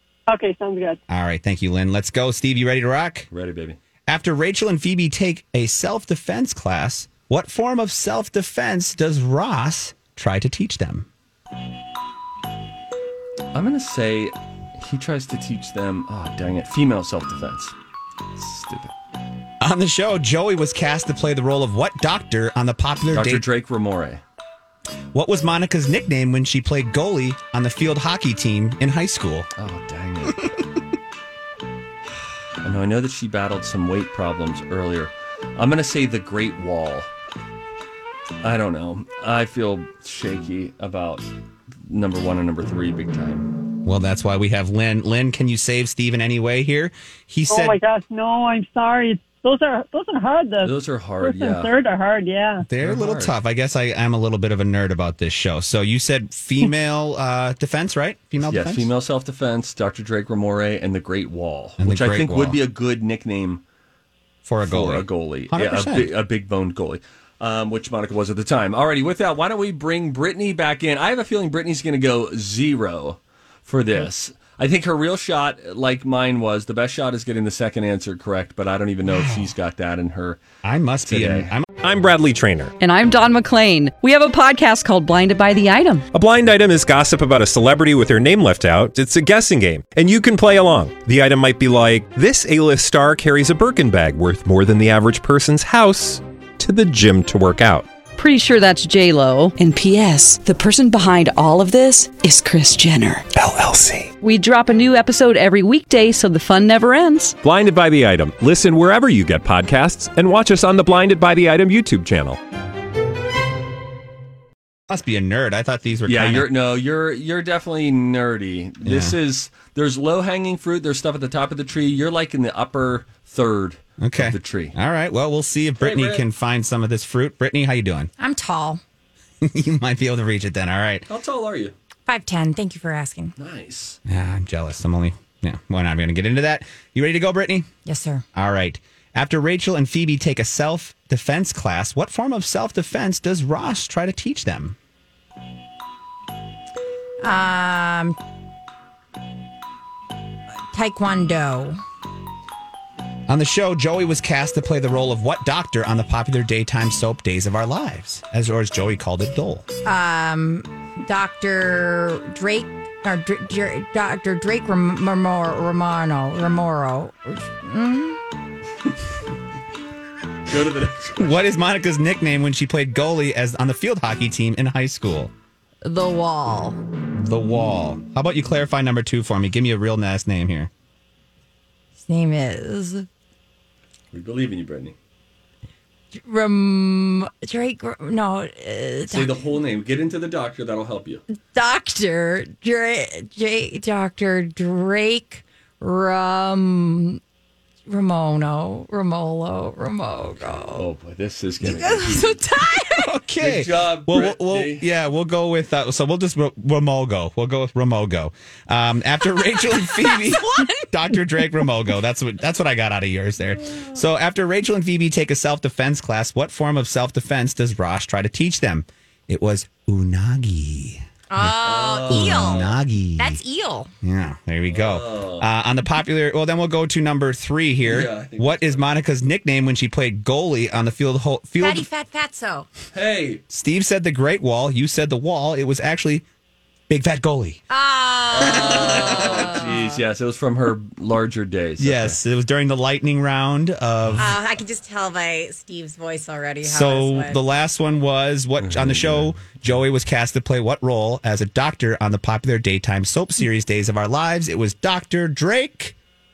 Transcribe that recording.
Okay, sounds good. All right. Thank you, Lynn. Let's go. Steve, you ready to rock? Ready, baby. After Rachel and Phoebe take a self defense class, what form of self defense does Ross try to teach them? I'm going to say he tries to teach them, oh, dang it, female self defense. Stupid. On the show, Joey was cast to play the role of what doctor on the popular Dr. date? Drake Ramore. What was Monica's nickname when she played goalie on the field hockey team in high school? Oh, dang it. I know, I know that she battled some weight problems earlier. I'm going to say the Great Wall. I don't know. I feel shaky about number one and number three big time. Well, that's why we have Lynn. Lynn, can you save Steve in any way here? He said, oh my gosh, no, I'm sorry. It's Those are those are hard. The Those are hard, First and yeah. third are hard. Yeah. They're a little tough. I guess I am a little bit of a nerd about this show. So you said female uh, defense, right? Female yeah, defense. female self defense, Dr. Drake Ramore, and the Great Wall, And the which I Great think Wall. would be a good nickname for a For goalie. a goalie, yeah, a, 100%. big, a big boned goalie, um, which Monica was at the time. Alrighty, with that, why don't we bring Brittany back in? I have a feeling Brittany's going to go zero for this. I think her real shot, like mine was, the best shot is getting the second answer correct, but I don't even know if she's got that in her. I must today. be. I'm, I'm Bradley Trainer. And I'm Don McClain. We have a podcast called Blinded by the Item. A blind item is gossip about a celebrity with their name left out. It's a guessing game, and you can play along. The item might be like this A list star carries a Birkin bag worth more than the average person's house to the gym to work out. Pretty sure that's J Lo. And P.S. The person behind all of this is Chris Jenner LLC. We drop a new episode every weekday, so the fun never ends. Blinded by the Item. Listen wherever you get podcasts and watch us on the Blinded by the Item YouTube channel. must be a nerd. I thought these were. Yeah, kinda- you're no, you're you're definitely nerdy. This Yeah. is there's low hanging fruit. There's stuff at the top of the tree. You're like in the upper third Okay. of the tree. All right. Well, we'll see if Brittany Britt. can find some of this fruit. Brittany, how you doing? I'm tall. you might be able to reach it then. All right. How tall are you? 5'10. Thank you for asking. Nice. Yeah, Ah, I'm jealous. I'm only. Yeah, we're not going to get into that. You ready to go, Brittany? Yes, sir. All right. After Rachel and Phoebe take a self defense class, what form of self defense does Ross try to teach them? Um, Taekwondo. On the show, Joey was cast to play the role of what doctor on the popular daytime soap Days of Our Lives, as or as Joey called it, Dole. Um, Dr. Drake. Or Dr. Dr. Dr. Drake Ram- Ramor- Romano. Romoro. Mm? Go to the next. What is Monica's nickname when she played goalie as on the field hockey team in high school? The Wall. The Wall. How about you clarify number two for me? Give me a real last name here. His name is We believe in you, Brittany. Ram- Drake. Ra- No, uh, Say the whole name. Get into the doctor. That'll help you. Doctor Dra- J- Doctor Drake Ram Ramono Ramolo Ramogo. Oh boy, this is You getting. guys are so tired. Okay. Good job, Well, we'll, we'll Brittany. yeah, we'll go with uh, so we'll just R- Ramogo. We'll go with Ramogo. Um, after Rachel and Phoebe, Dr. Drake Ramogo. That's what that's what I got out of yours there. So after Rachel and Phoebe take a self defense class, what form of self defense does Rosh try to teach them? It was unagi. Oh, Unagi. That's eel. Yeah, there we Oh. go. Uh, on the popular, well, then we'll go to number three here. Yeah, I what is Monica's nickname when she played goalie on the field? Ho- field Fatty fat fatso. Hey. Steve said the Great Wall. You said the Wall. It was actually Big Fat Goalie. Jeez, yes, it was from her larger days. Yes, it was during the lightning round of. Uh, I can just tell by Steve's voice already. How so this went. the last one was what on the show Joey was cast to play what role as a doctor on the popular daytime soap series Days of Our Lives. It was Doctor Drake